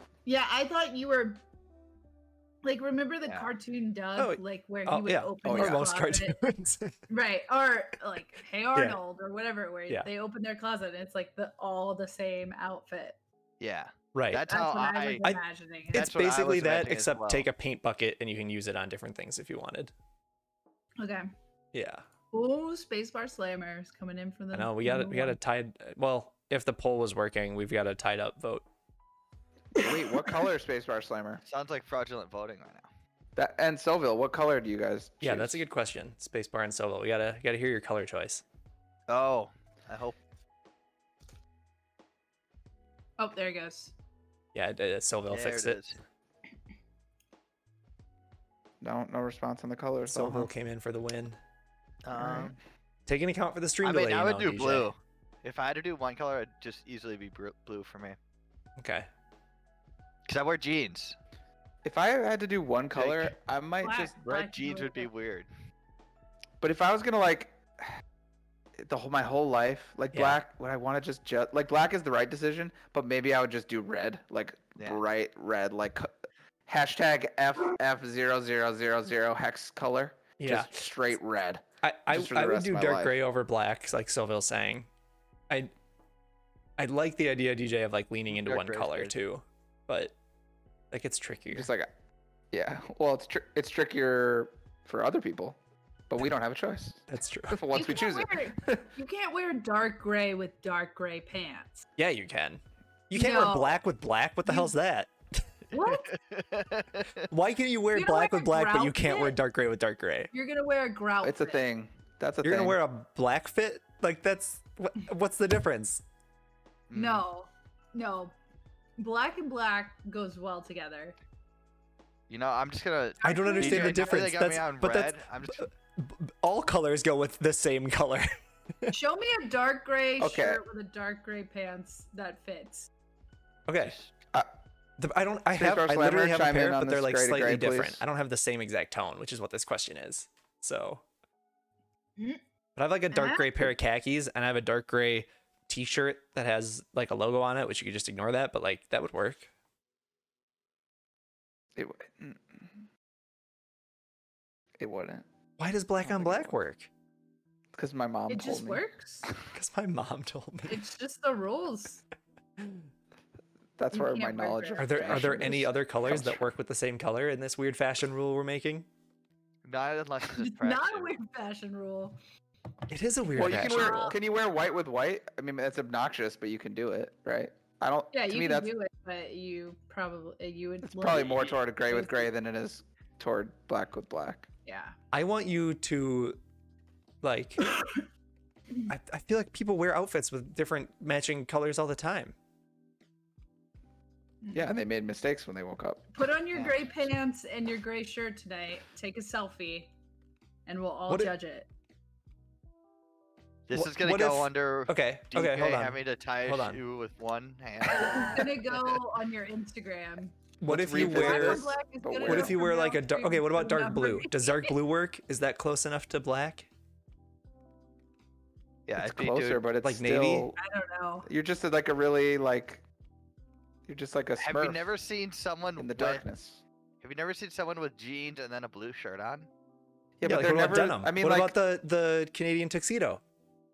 Yeah, I thought you were like remember the Yeah. cartoon Doug, Oh, like where he oh, would yeah. open Oh, his or yeah. most closet. cartoons. right? Or like Hey Arnold or whatever, where Yeah. they open their closet and it's like the all the same outfit. Yeah, right. that's, That's how what I was Oh, I. I- imagining. it. it's that's what I was basically that, imagining as except well. take a paint bucket and you can use it on different things if you wanted. okay. Yeah. Oh, spacebar slammers coming in from the. I know we got to we Mm-hmm. got to tie. Well, if the poll was working, we've got a tied up vote. Wait, what color is Spacebar Slammer? Sounds like fraudulent voting right now. That and Soville, what color do you guys? Yeah, that's a choose? good question. Spacebar and Solo. We gotta gotta hear your color choice. Oh, I hope. Oh, there it goes. Yeah, uh, Solo there fixed it it. is. No, no response on the colors. though, Solo huh? came in for the win. Alright. Um, Taking account for the stream I mean, delay. I you would know, DJ. do blue. If I had to do one color, it'd just easily be bru- blue for me. Okay. Cause I wear jeans. If I had to do one color, I might Black. just. Red Black jeans would be Mamba. weird. But if I was gonna like, the whole my whole life, like Yeah. black, would I want to just ju- like black is the right decision? But maybe I would just do red, like Yeah. bright red, like co- hashtag F F zero zero zero zero hex color, Yeah, just straight red. I I, just for the I would rest do of my dark life. gray over black, like Sylville's saying. I I like the idea, DJ, of like leaning into Dark one gray's color good. too, but that gets trickier. Just like, a- yeah. Well, it's tr- it's trickier for other people, but we don't have a choice. That's true. Once we You choose can't it, wear- you can't wear dark gray with dark gray pants. Yeah, you can. You can't wear No. black with black. What the You- hell's that? What? Why can you wear You don't black wear with black, but you grout can't wear fit? dark gray with dark gray? You're gonna wear a grout. it's a fit. thing. That's a You're thing. gonna wear a black fit? Like that's what, what's the difference? Mm. No, no. Black and black goes well together. You know, I'm just gonna. I don't Dark DJ, understand the gray- now that difference. They got That's, me on but red. that's I'm just. b- all colors go with the same color. Show me a dark gray Okay. shirt with a dark gray pants that fits. okay. Uh, The, I don't. I Space have. Bar I literally Slammer, have a chime in pair, on but they're this like gray to slightly gray, different. please. I don't have the same exact tone, which is what this question is. So, Mm. but I have like a dark Ah. gray pair of khakis, and I have a dark gray T-shirt that has like a logo on it, which you could just ignore that, but like that would work. It, w- mm, mm. it wouldn't, Why does black don't on think it black work? because my mom it told just me. works. Because my mom told me. it's just the rules. That's You where my can't wear knowledge. gray. Of Are there are there fashion any is. other colors that Culture. work with the same color in this weird fashion rule we're making? Not unless it's It's not a impressive. weird fashion rule. It is a weird Well, you fashion can wear. rule. Can you wear white with white? I mean, that's obnoxious, but you can do it, right? I don't. Yeah, to you me, can that's do it, but you probably uh, you would. it's look- probably more toward gray with Basically. gray than it is toward black with black. Yeah. I want you to, like, I, I feel like people wear outfits with different matching colors all the time. Yeah, and they made mistakes when they woke up. Put on your Yeah. gray pants and your gray shirt tonight. Take a selfie, and we'll all What if- judge it. This Wha- is gonna what go if- under. Okay, DJ okay, hold on. having to tie Hold a on. shoe with one It's hand. gonna go on your Instagram. What Let's if you revisit wear? this. is but good where- What enough if you for wear now, like a it's dark? good Okay, what about enough dark for blue? me. Does dark blue work? Is that close enough to black? yeah, it's if you do- closer, but it's like navy? still. I don't know. You're just like a really like. You're just like a Have smurf you never seen someone in the with- darkness. Have you never seen someone with jeans and then a blue shirt on? Yeah, like, but they're what never. about denim? I mean, what like, about the the Canadian tuxedo?